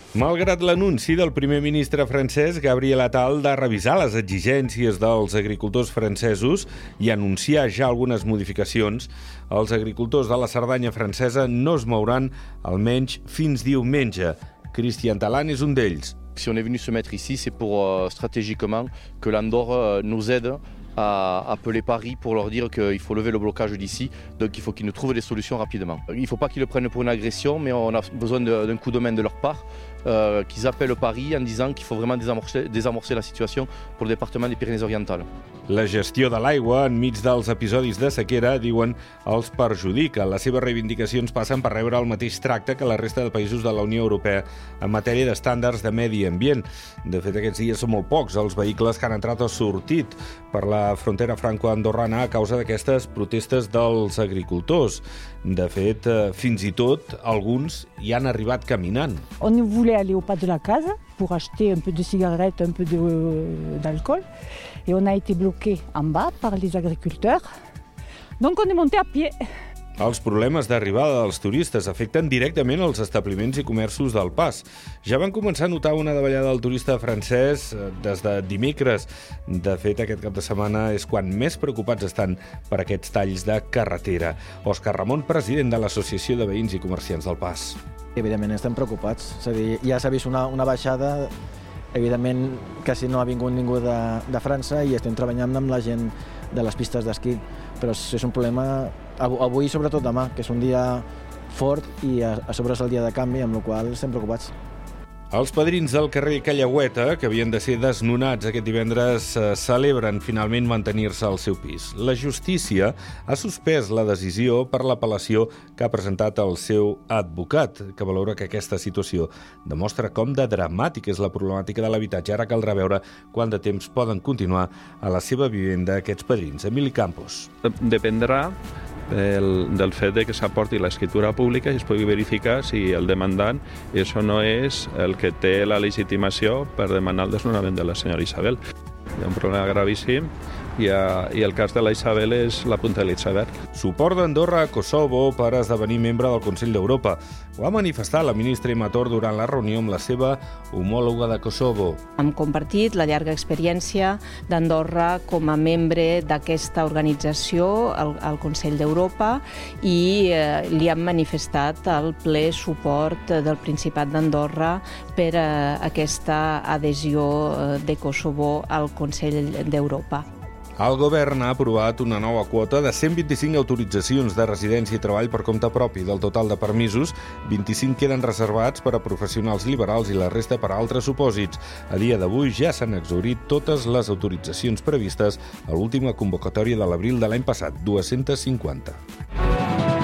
Malgrat l'anunci del primer ministre francès Gabriel Attal de revisar les exigències dels agricultors francesos i anunciar ja algunes modificacions, els agricultors de la Cerdanya francesa no es mouran almenys fins diumenge. Christian Talan és un d'ells. Si on est venu se mettre ici, c'est pour euh, stratégiquement que l'Andorre euh, nous aide à appeler Paris pour leur dire qu'il faut lever le blocage d'ici, donc il faut qu'ils nous trouvent des solutions rapidement. Il ne faut pas qu'ils le prennent pour une agression, mais on a besoin d'un coup de main de leur part, euh, qu'ils appellent Paris en disant qu'il faut vraiment désamorcer, désamorcer la situation pour le département des Pyrénées-Orientales. La gestió de l'aigua enmig dels episodis de sequera, diuen, els perjudica. Les seves reivindicacions passen per rebre el mateix tracte que la resta de països de la Unió Europea en matèria d'estàndards de medi ambient. De fet, aquests dies són molt pocs els vehicles que han entrat o sortit per la frontera franco-andorrana a causa d'aquestes protestes dels agricultors. De fet, eh, fins i tot alguns hi han arribat caminant. On voulait aller au pas de la casa pour acheter un peu de cigarettes, un peu d'alcool. Et on a été bloqué en bas par les agriculteurs. Donc on est monté à pied. Els problemes d'arribada dels turistes afecten directament els establiments i comerços del pas. Ja van començar a notar una davallada del turista francès eh, des de dimecres. De fet, aquest cap de setmana és quan més preocupats estan per aquests talls de carretera. Òscar Ramon, president de l'Associació de Veïns i Comerciants del Pas. Evidentment estem preocupats. És a dir, ja s'ha vist una, una baixada Evidentment, quasi no ha vingut ningú de, de França i estem treballant amb la gent de les pistes d'esquí, però és un problema avui, sobretot demà, que és un dia fort i a, a sobre és el dia de canvi, amb la qual estem preocupats. Els padrins del carrer Callaueta, que havien de ser desnonats aquest divendres, eh, celebren finalment mantenir-se al seu pis. La justícia ha suspès la decisió per l'apel·lació que ha presentat el seu advocat, que valora que aquesta situació demostra com de dramàtica és la problemàtica de l'habitatge. Ara caldrà veure quant de temps poden continuar a la seva vivenda aquests padrins. Emili Campos. Dependrà del, del fet de que s'aporti l'escriptura pública i es pugui verificar si el demandant això no és el que té la legitimació per demanar el desnonament de la senyora Isabel. Hi ha un problema gravíssim i, a, i el cas de la Isabel és la punta de l'iceberg. Suport d'Andorra a Kosovo per esdevenir membre del Consell d'Europa. Ho ha manifestat la ministra Imator durant la reunió amb la seva homòloga de Kosovo. Hem compartit la llarga experiència d'Andorra com a membre d'aquesta organització, el, el Consell d'Europa, i eh, li hem manifestat el ple suport del Principat d'Andorra per a aquesta adhesió eh, de Kosovo al Consell d'Europa. El govern ha aprovat una nova quota de 125 autoritzacions de residència i treball per compte propi. Del total de permisos, 25 queden reservats per a professionals liberals i la resta per a altres supòsits. A dia d'avui ja s'han exaurit totes les autoritzacions previstes a l'última convocatòria de l'abril de l'any passat, 250.